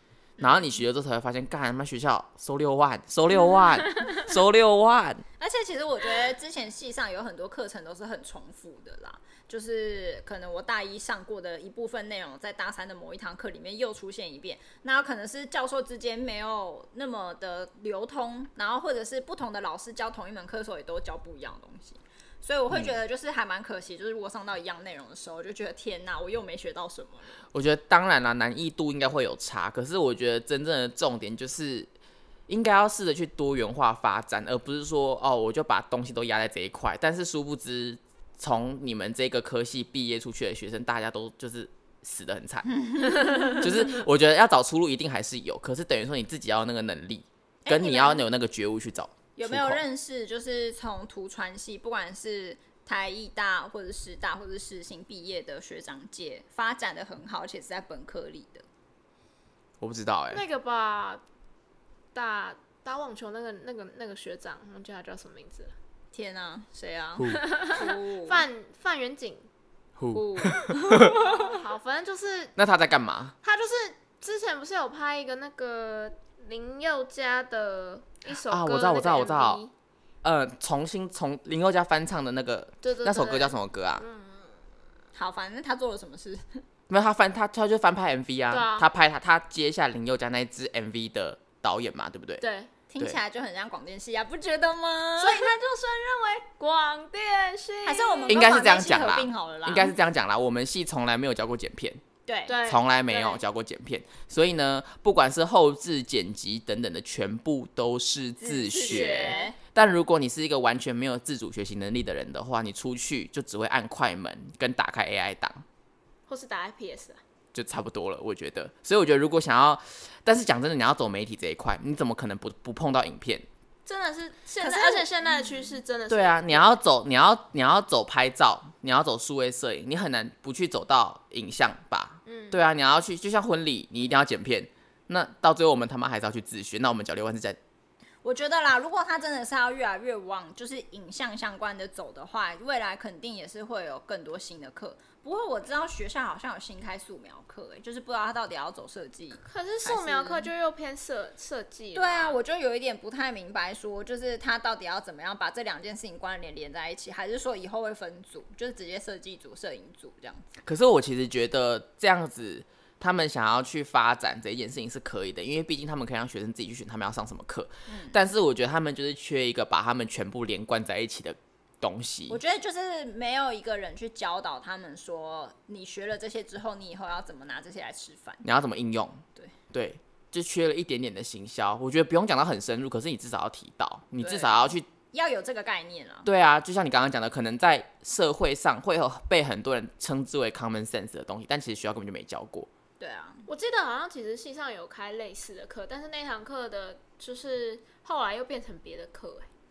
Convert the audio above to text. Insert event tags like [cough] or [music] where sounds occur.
然后你学了之后才会发现，干他妈学校收六万，收六万，收六万，而且其实我觉得之前系上有很多课程都是很重复的啦，就是可能我大一上过的一部分内容，在大三的某一堂课里面又出现一遍。那可能是教授之间没有那么的流通，然后或者是不同的老师教同一门课的时候也都教不一样的东西。所以我会觉得就是还蛮可惜，就是如果上到一样内容的时候，我就觉得天哪，我又没学到什么了。我觉得当然啦，难易度应该会有差，可是我觉得真正的重点就是应该要试着去多元化发展，而不是说哦，我就把东西都压在这一块。但是殊不知，从你们这个科系毕业出去的学生，大家都就是死得很 [laughs] 惨，就是我觉得要找出路一定还是有，可是等于说你自己要有那个能力，哎跟你你们要有那个觉悟去找。有没有出口认识就是从图传系，不管是台艺大或者师大或者是新毕业的学长姐，发展的很好，而且是在本科里的？我不知道哎、那个吧，打打网球那个那个那个学长，忘记他叫什么名字了，天哪，谁啊？ Who？范范远景。 Who？不， [laughs] 好，反正就是那他在干嘛？他就是之前不是有拍一个那个林宥嘉的一首歌，啊我知道我知道我知道那个 MV，呃，重新从林宥嘉翻唱的那个对对对，那首歌对叫什么歌啊？好，反正他做了什么事？没有他翻他他就翻拍 MV 啊，对啊他拍他他接下林宥嘉那一支 MV 的导演嘛，对不对？对，听起来就很像广电系啊，不觉得 [laughs] 吗？所以他就算认为广电系还是我们应该是这样讲跟啦广电系合并好啊了啦，应该是这样讲啦，我们系从来没有教过剪片，对对从来没有对教过剪片，所以呢，不管是后置剪辑等等的，全部都是自学。自学但如果你是一个完全没有自主学习能力的人的话，你出去就只会按快门跟打开 AI 档，或是打 FPS 啊，就差不多了，我觉得。所以我觉得，如果想要，但是讲真的，你要走媒体这一块，你怎么可能不不碰到影片？真的是现可在，是而且现在的趋势真的是对啊，你要走，你要你要走拍照，你要走数位摄影，你很难不去走到影像吧？嗯对啊，你要去，就像婚礼，你一定要剪片。那到最后我们他妈还是要去自学，那我们交流万是在我觉得啦，如果他真的是要越来越往就是影像相关的走的话，未来肯定也是会有更多新的课。不过我知道学校好像有新开素描课、欸，就是不知道他到底要走设计。可是素描课就又偏设设计了，对啊，我就有一点不太明白说就是他到底要怎么样把这两件事情关联连在一起，还是说以后会分组，就是直接设计组、摄影组这样子？可是我其实觉得这样子，他们想要去发展这一件事情是可以的，因为毕竟他们可以让学生自己去选他们要上什么课。但是我觉得他们就是缺一个把他们全部连贯在一起的东西我。觉得就是没有一个人去教导他们说，你学了这些之后，你以后要怎么拿这些来吃饭。你要怎么应用？对对，就缺了一点点的行销。我觉得不用讲到很深入，可是你至少要提到，你至对少要去要有这个概念啊，对啊，就像你刚刚讲的，可能在社会上会有被很多人称之为 common sense 的东西，但其实学校根本就没教过。对啊，我记得好像其实系上有开类似的课，但是那堂课的就是后来又变成别的课、欸，